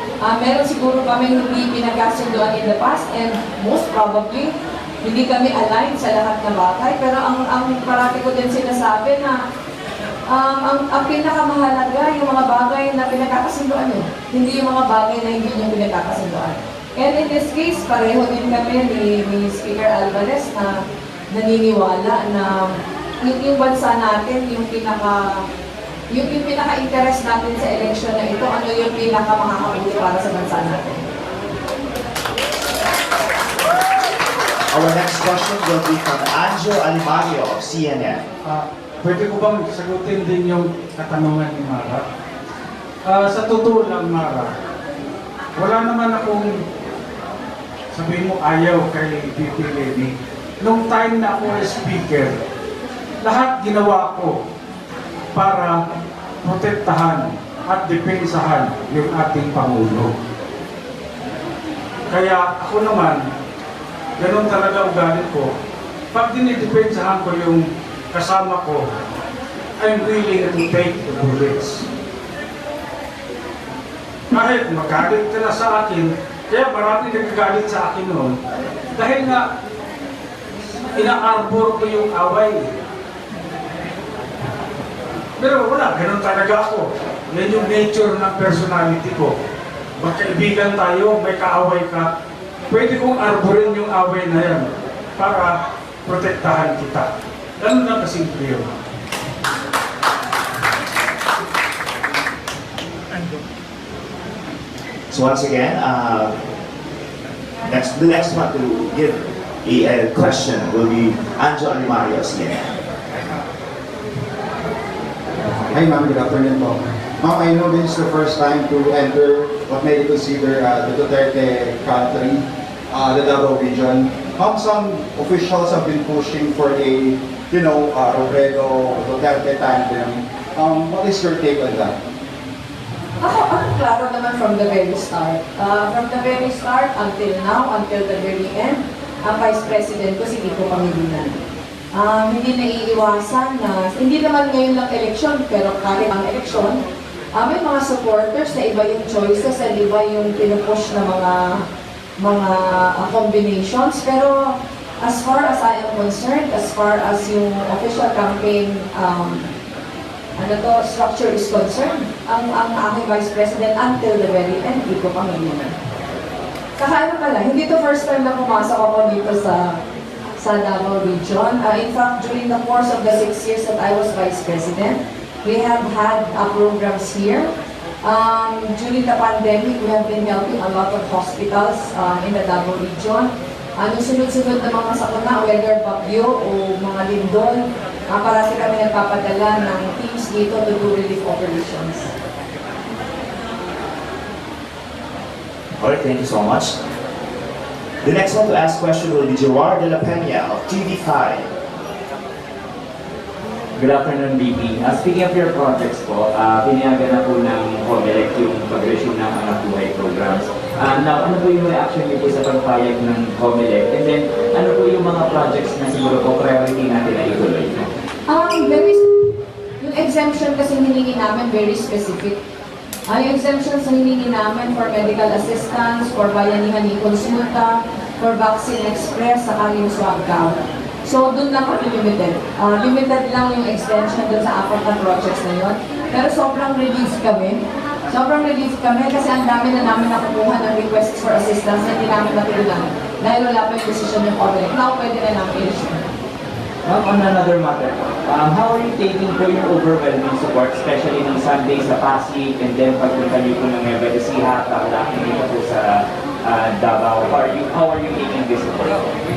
Ah, meron siguro kami hindi pinagkasunduan in the past and most probably hindi kami aligned sa lahat ng bagay. Pero ang, ang parati ko din sinasabi na um, ang, ang pinakamahalaga yung mga bagay na pinagkakasunduan nyo. Hindi yung mga bagay na hindi nyo pinagkakasunduan. And in this case, pareho din kami ni, ni Speaker Alvarez na naniniwala na yung, yung bansa natin, yung pinaka yung, yung pinaka-interest natin sa election na ito, ano yung pinaka makakabuti para sa bansa natin. Our next question will be from Anjo Alimario of CNN. Ah, pwede ko bang sagutin din yung katanungan ni Mara? Ah, sa totoo lang, Mara, wala naman akong sabihin mo ayaw kay VP Lenny. Nung time na ako speaker, lahat ginawa ko para protektahan at depensahan yung ating Pangulo. Kaya ako naman, ganun talaga ugali ko. Pag dinidepensahan ko yung kasama ko, I'm willing to take the bullets. Kahit magalit ka na sa akin, kaya marami nagagalit sa akin noon, dahil nga, ina-arbor ko yung away. Pero wala, ganun talaga ako. Yan yung nature ng personality ko. magkaibigan tayo, may kaaway ka, pwede kong arborin yung away na yan para protektahan kita. Ganun lang kasimple yun. So once again, uh, next, the next one to give a, a question will be Anjo Alimario of Hi ma'am, good afternoon po. Ma'am, I know this is the first time to enter what may be considered uh, the Duterte country, uh, the Davao region. Ma'am, some officials have been pushing for a, you know, uh, Robredo Duterte tandem. Um, what is your take on that? Ako, ako klaro naman from the very start. Uh, from the very start until now, until the very end, ang Vice President ko si Kiko Pangilinan. Um, hindi naiiwasan na, hindi naman ngayon lang eleksyon, pero kahit ang eleksyon, uh, may mga supporters na iba yung choices and iba yung pinupush na mga mga uh, combinations. Pero as far as I am concerned, as far as yung official campaign um, ano to, structure is concerned, ang, ang aking Vice President until the very end, hindi ko Pangilinan. Saka ano pala, hindi to first time na pumasok ako dito sa sa Davao Region. Uh, in fact, during the course of the six years that I was Vice President, we have had uh, programs here. Um, during the pandemic, we have been helping a lot of hospitals um, in the Davao Region. Ano sunod-sunod na mga sakuna, whether bagyo o mga lindol, uh, parati kami nagpapadala ng teams dito to do relief operations. Alright, thank you so much. The next one to ask question will be Gerard de la Peña of TV5. Good afternoon, BP. Uh, speaking of your projects po, uh, pinayagan na po ng COMELEC yung pag-resume ng anak buhay programs. Uh, now, ano po yung reaction niyo po sa pagpayag ng COMELEC? And then, ano po yung mga projects na siguro po priority natin na ituloy? Um, very, yung exemption kasi hiningi namin very specific. Yung exemptions na hiningi namin for medical assistance, for bayanihan ni konsulta, for vaccine express, saka yung swab count. So, doon lang kami limited. Ah, limited lang yung extension doon sa apat na projects na yun. Pero sobrang relieved kami. Sobrang relieved kami kasi ang dami na namin nakukuha ng requests for assistance na hindi namin natuloy Dahil wala pa yung decision yung public. Now, pwede na namin i-issue. Ma'am, on another matter, um, how are you taking po yung overwhelming support, especially ng Sunday sa Pasig, and then pagpunta niyo po ng Nueva Ecija, pagdating dito po sa uh, Davao, how are you, how are you taking this support?